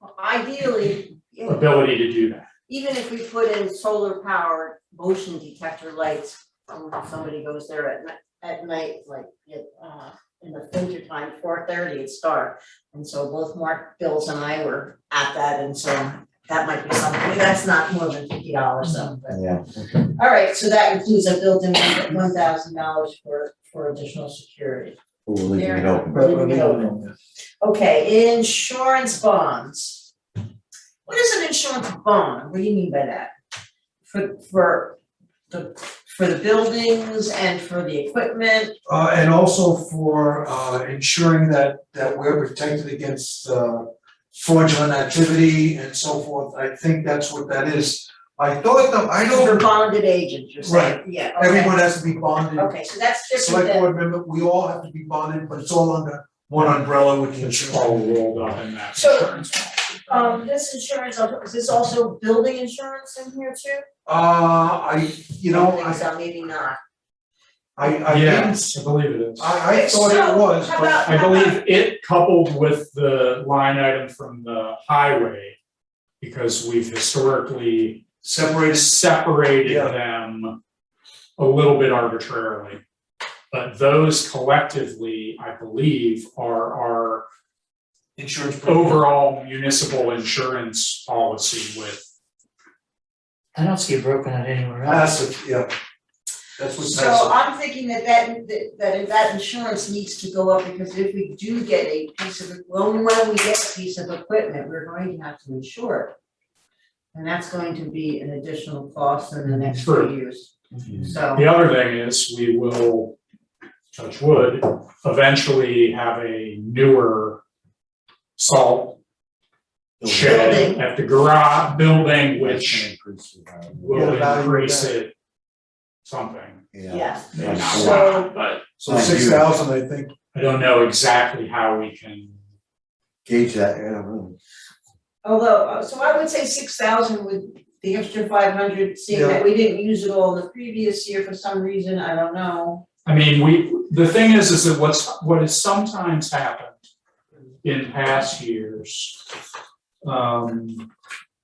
Ideally, you know, ability to do that. even if we put in solar powered motion detector lights, um, if somebody goes there at night, at night, like, it, uh, in the winter time, four thirty, it's dark. And so both Mark, Bills and I were at that, and so that might be something, that's not more than fifty dollars, so, but. Yeah. All right, so that includes a built-in one thousand dollars for, for additional security. We're leaving it Fair. open. But we're leaving it open. Okay, insurance bonds. What is an insurance bond? What do you mean by that? For, for the, for the buildings and for the equipment? Uh, and also for, uh, ensuring that, that we're protected against, uh, fraudulent activity and so forth. I think that's what that is. I thought though, I For don't, bonded agents, you're saying? Yeah, okay. everyone has to be bonded. Okay, so that's different Select than, board member, we all have to be bonded, but it's all under one umbrella with the It's insurance. all rolled up in that So- insurance. um, this insurance, is this also building insurance in here too? Uh, I, you know, I think I, so, maybe not. I, I didn't, Yes, I believe it is. I, I thought it So, was, how but about- I believe it coupled with the line item from the highway, because we've historically separated separated Yeah. them a little bit arbitrarily. But those collectively, I believe, are our insurance. program. overall municipal insurance policy with I don't see it broken out anywhere else. Passive, yeah. That's what's So passive. I'm thinking that that, that- that that insurance needs to go up, because if we do get a piece of, when, when we get a piece of equipment, we're going to have to insure it. And that's going to be an additional cost in the next few True. years, so, The other thing is, we will, touch wood, eventually have a newer salt shed Building. at the garage building, which will Yeah, value increase back. it something. yeah, Yeah. Not a So- lot, But So six thousand, I think, I don't know exactly how we can, Gauge that, yeah, really. although, uh, so I would say six thousand with the extra five hundred, seeing that we didn't use it all the previous year for some reason, I don't know. I mean, we, the thing is, is that what's, what has sometimes happened in past years um,